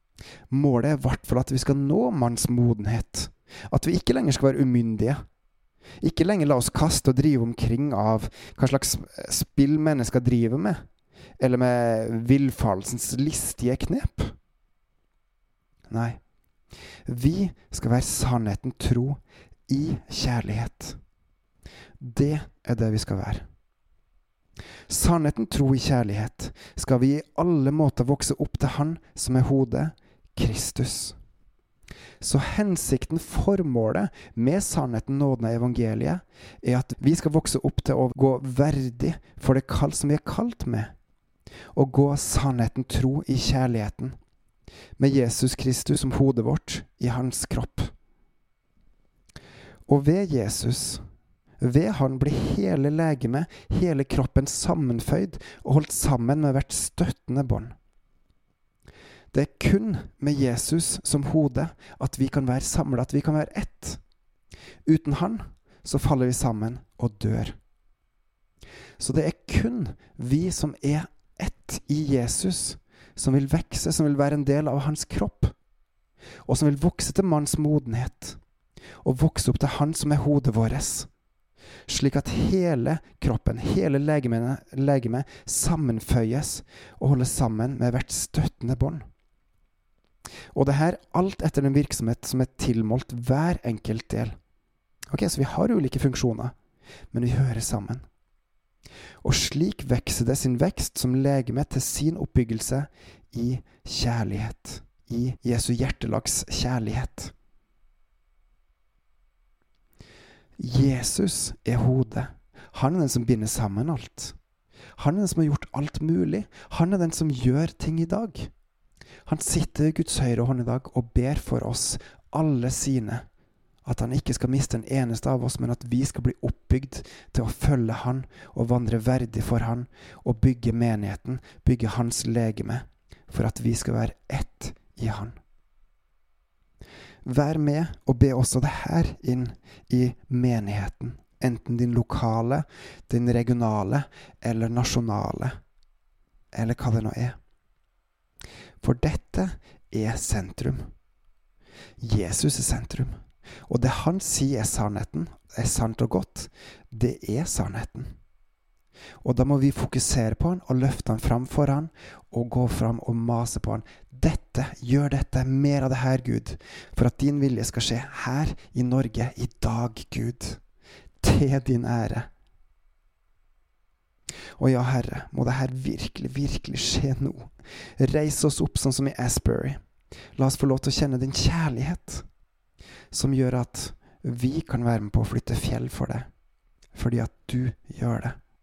Målet er i hvert fall at vi skal nå manns modenhet. At vi ikke lenger skal være umyndige. Ikke lenger la oss kaste og drive omkring av hva slags spill mennesker driver med eller med villfarelsens listige knep. Nei, vi skal være sannheten tro i kjærlighet. Det er det vi skal være. Sannheten tro i kjærlighet skal vi i alle måter vokse opp til Han som er hodet, Kristus. Så hensikten, formålet med sannheten, nåden av evangeliet, er at vi skal vokse opp til å gå verdig for det kall som vi er kalt med og gå sannheten tro i kjærligheten, med Jesus Kristus som hodet vårt i hans kropp. Og ved Jesus, ved han blir hele legemet, hele kroppen sammenføyd og holdt sammen med hvert støttende bånd. Det er kun med Jesus som hode at vi kan være samla, at vi kan være ett. Uten han så faller vi sammen og dør. Så det er kun vi som er ett i Jesus, som vil vokse, som vil være en del av hans kropp, og som vil vokse til manns modenhet, og vokse opp til han som er hodet vårt, slik at hele kroppen, hele legemet, legeme, sammenføyes og holdes sammen med hvert støttende bånd. Og det her alt etter den virksomhet som er tilmålt hver enkelt del. Ok, Så vi har ulike funksjoner, men vi hører sammen. Og slik vokser det sin vekst som legeme til sin oppbyggelse i kjærlighet. I Jesu hjertelags kjærlighet. Jesus er hodet. Han er den som binder sammen alt. Han er den som har gjort alt mulig. Han er den som gjør ting i dag. Han sitter i Guds høyre hånd i dag og ber for oss, alle sine, at han ikke skal miste en eneste av oss, men at vi skal bli oppbygd til å følge han og vandre verdig for han og bygge menigheten, bygge hans legeme, for at vi skal være ett i han. Vær med og be også det her inn i menigheten, enten din lokale, din regionale eller nasjonale, eller hva det nå er. For dette er sentrum. Jesus er sentrum. Og det han sier er sannheten, er sant og godt, det er sannheten. Og da må vi fokusere på han og løfte han fram for han, og gå fram og mase på han. Dette, gjør dette, mer av det her, Gud, for at din vilje skal skje her i Norge i dag, Gud. Til din ære. Og ja, Herre, må det her virkelig, virkelig skje nå. Reis oss opp sånn som i Asbury. La oss få lov til å kjenne din kjærlighet som gjør at vi kan være med på å flytte fjell for deg, fordi at du gjør det.